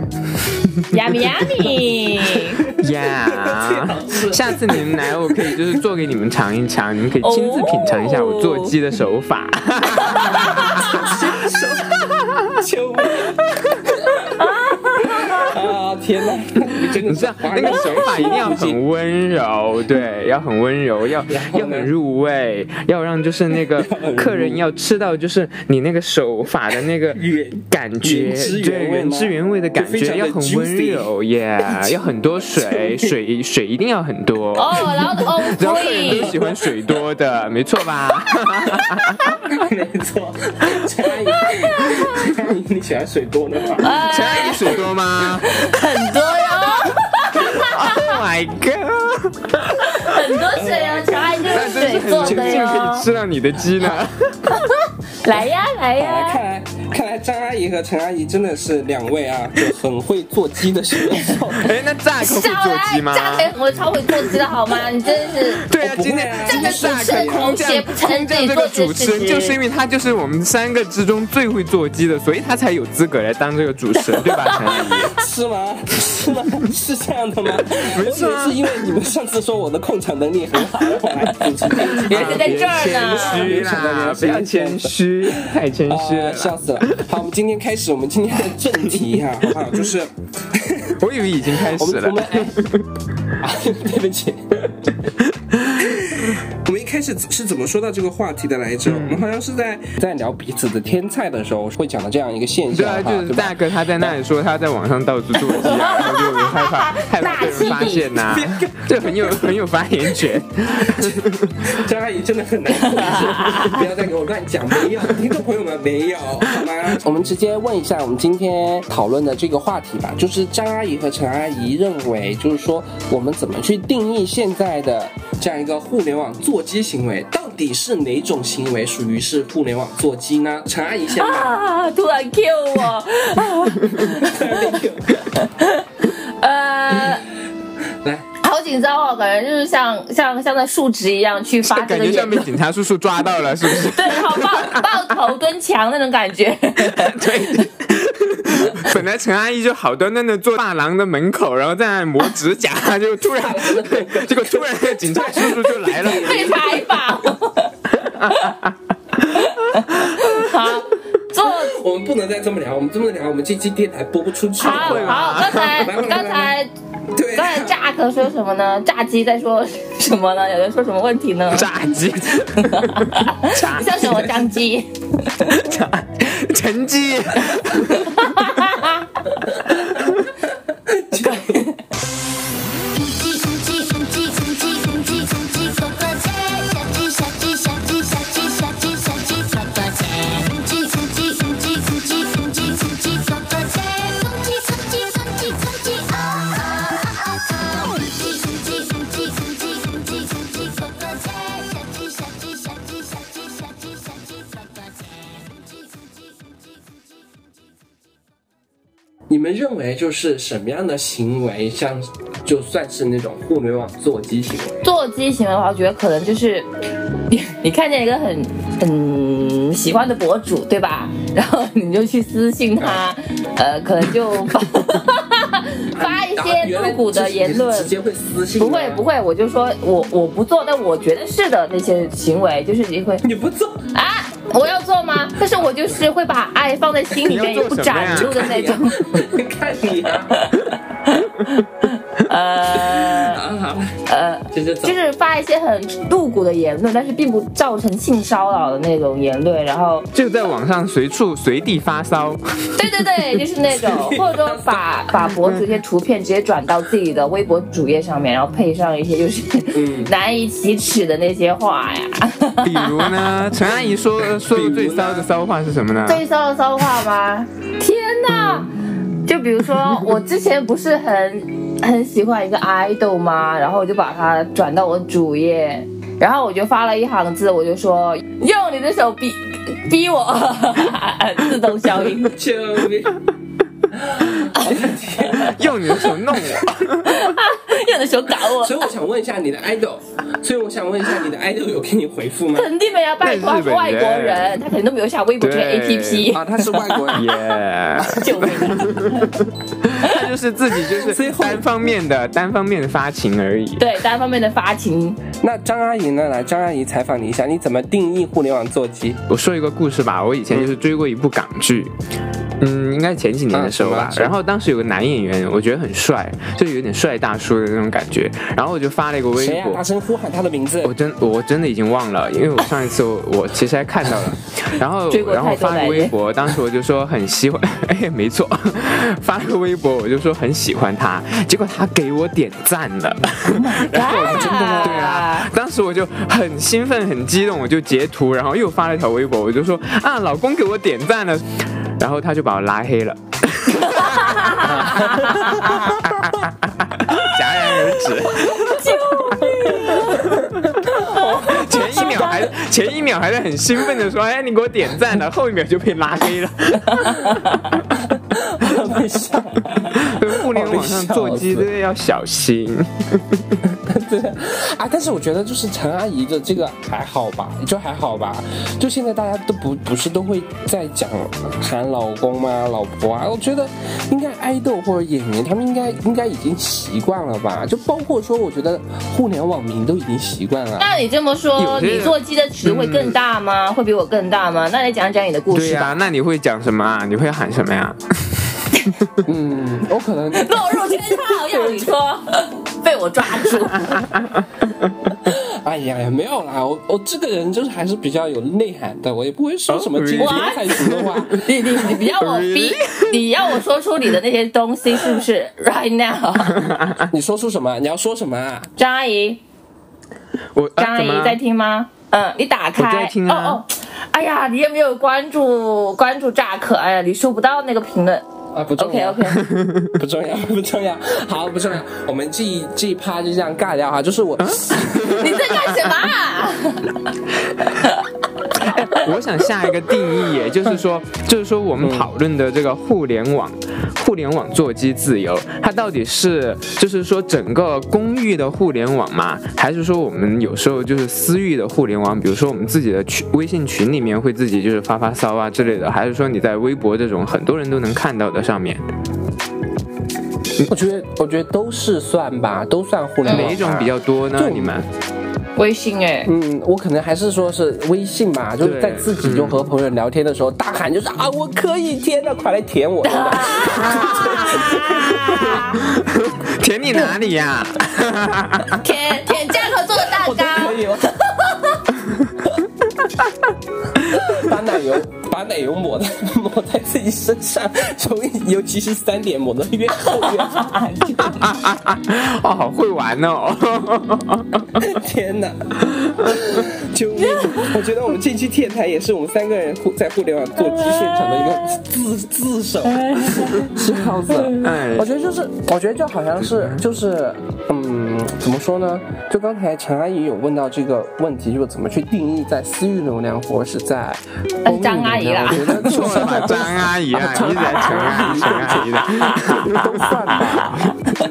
Yummy Yummy，呀。 下次你们来，我可以就是做给你们尝一尝，你们可以亲自品尝一下我做鸡的手法。救命！ 啊天哪，你真的你知是道那个手法一定要很温柔，对，要很温柔，要然后要呢很入味，要让就是那 个入味客人要吃到就是你那个手法的那个原感觉原汁，原对，味原吗汁原味的感就非觉，常要的很温 juicy 柔耶， 要很多水，水水一定要很多。哦，然后哦，然后所客人都喜以欢水多的，没错 吧？没错。陈阿姨，陈阿姨，你喜欢水 多的吗？陈阿姨水多吗很多哟， ？Oh my god！很多水哦，乔爱就那用真是水很做久的竟可以 哟。吃到你的鸡呢。来呀来啊呀，看来看来张阿姨和陈阿姨真的是两位啊，就很会做鸡的选手。哎，那炸可会笑做鸡吗？炸可我超会做鸡的好吗？你真的是。对啊，我不今会天啊今天这个大主持人可空降写不成空降自己这做个这主个事持人，情就是因为他就是我们三个之中最会做鸡的，所以他才有资格来当这个主持人，对 吧，陈阿姨？是吗？是吗？是这样 的吗？我以是为啊是因为你们上次说我的控场能力很好，我来主持这一集别是在这儿呢谦虚啦，不要谦虚，太谦虚了啊，笑啦。死了！好，我们今天开始我们今天的正题哈、好不好？ 就是我以为已经开我始们我们了。哎，啊， 对不起。我们一开始是怎么说到这个话题的来着？我们好像是在嗯在聊彼此的天菜的时候会讲到这样一个现对象啊，哈，就是对吧大哥他在那里说他在网上到处做鸡啊，然后就害怕害怕被人发现 呐、这很有很有 发言权。张阿姨真的很难控制，不要再给我乱讲，没有，听众朋友们没有，好吗？我们直接问一下我们今天讨论的这个话题吧，就是张阿姨和陈阿姨认为，就是说我们怎么去定义现在的这样一个互联网座机行为，到底是哪种行为属于是互联网座机 呢？陈阿姨先吧。啊！突然 Q 我，呃，来，好紧张哦，感觉就是像像像在数值一样去发 这感个觉像言被论，警察叔叔抓到了，是不是？对，然后 抱抱头蹲墙那种感觉。 对。 本来陈阿姨就好端端的坐发廊的门口，然后在那里磨指甲， 就突然，结果突然那个警察叔叔就来了。 被采 访。好，做我们不能再这么聊，我们这么聊，我们这期电台播不出去。好好，刚才来来来刚才对刚才啊，炸可说什么呢？炸鸡在说什么呢？有人说什么问题呢？炸鸡， 炸像什么张鸡？炸，陈鸡，小鸡小鸡小鸡小鸡小鸡小鸡呱呱叫，小鸡小鸡小鸡小鸡小鸡小鸡呱呱叫，公鸡公鸡公鸡公鸡公鸡公鸡呱呱叫，公鸡公鸡公鸡公鸡啊啊啊啊！公鸡公鸡公鸡公鸡公鸡公鸡呱呱叫，小鸡小鸡小鸡小鸡小鸡小鸡呱呱叫，公鸡公鸡公鸡公鸡公鸡。你们认为就是什么样的行为，像就算是那种互联网座机行为？做鸡行为的话，我觉得可能就是 你你看见一个很很喜欢的博主，对吧？然后你就去私信他，呃，可能就发 发一啊些露骨的言原来论直。接会私信？不会不，会，我就说我我不做，但我觉得是的那些行为，就是你会 你不做，啊，我要做吗？但是我就是会把爱放在心里面，你要做也不什么呀展露的那种。你看你啊，呃啊 好了，呃，就是走就是发一些很露骨的言论，但是并不造成性骚扰的那种言论。然后，就在网上随处随地发骚。 对对 对，就是那种，或者说把把博主一些图片直接转到自己的微博主页上面，然后配上一些就是嗯难以启齿的那些话呀。 比如呢，陈阿姨 说说的最骚的骚话是什么呢？最骚的骚话吗？天哪！就比如 说，我之前不是很很喜欢一个 idol 吗？然后我就把它转到我主页，然后我就发了一行字，我就说用你的手逼逼我， 自动消音。救命！我的天啊！用你的手弄 我，用你的手搞我，所以我想问一下你的 idol，所以我想问一下你的 idol 有跟你回复吗？肯定没有，拜托，那他日是本人外国人，他肯定都没有下微博这个对 APP。 啊，他是外国人。耶！ 救命！他就是自己就最是后单方面的单方面的发情而已。对单方面的发情， 那张阿姨呢？来，张阿姨采访你一下，你怎么定义互联网座机？我说一个故事吧，我以前就是追过一部港剧。嗯，应该是前几年的时候吧嗯。什么然后当时有个男演员，我觉得很帅，就有点帅大叔的那种感觉。然后我就发了一个微谁呀、博，大声呼喊他的名 字我。真我真的已经忘了，因为我上一次我我其实还看到 了，然后追过然后太多发了男微人博，当时我就说很喜欢，哎，没错， 发了微博我就说很喜欢他，结果他给我点赞了，Oh 然后我就真的吗对啊，当时我就很兴奋很激动，我就截图，然后又发了一条微博，我就说啊，老公给我点赞了，然后他就把我拉黑了。 戛然而止。前一秒还前一秒还在很兴奋的说：“哎，你给我点赞了。”后一秒就被拉黑了。 被笑。互联网上做鸡真的要小心。对 啊，但是我觉得就是陈阿姨的这个还好吧，就还好吧。就现在大家都不不是都会在讲喊老公啊、老婆啊，我觉得应该爱豆或者演员他们应该应该已经习惯了吧。就包括说，我觉得互联网民都已经习惯了。那你这么说，有些人嗯你做鸡的池会更大吗？会比我更大吗？那你讲讲你的故对事呀、吧。那你会讲什么啊？你会喊什么呀？嗯，我可能落入圈套，要你说， 被我抓住。哎呀呀，没有啦，我我这个人就是还是比较有内涵的，我也不会说什么金句 What？太俗的话。你你你要 呃我逼，你要我说出你的那些东西是 不是？Right now， 你说出什么？你要说什么啊？张阿姨，我张啊、阿怎么姨啊在听吗？嗯，你打开。我在听啊哦哦，哎呀，你也没有关注关注炸可，哎呀，你收不到那个评论。啊，不重 OK 要 OK，不重要， 不重要，好，不重要。我们这一这一趴就这样尬聊哈，就是啊我， 你在干什么啊？ 我想下一个定义，也就是说，就是说我们讨论的这个互联网，互联网座机自由，它到底是就是说整个公域的互联网吗？还是说我们有时候就是私域的互联网？比如说我们自己的群微信群里面会自己就是发发骚啊之类的，还是说你在微博这种很多人都能看到的上面， 我觉得我觉得都是算吧，都算互联网。哪一种比？较多呢就？你们？微信哎、嗯，我可能还是说是微信吧，就是在自己嗯就和朋友聊天的时候大喊，就是啊，我可以，天呐，快来舔我！真的舔你哪里呀、 舔舔家和做的蛋我都可糕，以了。 把奶油把奶油抹在抹在自己身上，从尤其是三点抹的越厚越好。哦，好会玩哦！ 天哪！救命！我 觉得我们这期电台也是我们三个人互在互联网做机现场的一哎个自自首，是这样子的。哎我觉得就是，我觉得就好像是就是，嗯，怎么说呢？就刚才陈阿姨有问到这个问题，就是怎么去定义在私域流量或是在公域流量呃张阿姨啦我觉 得错了吧，张阿姨啊，你一直在陈 阿姨、陈阿姨的。都算吧。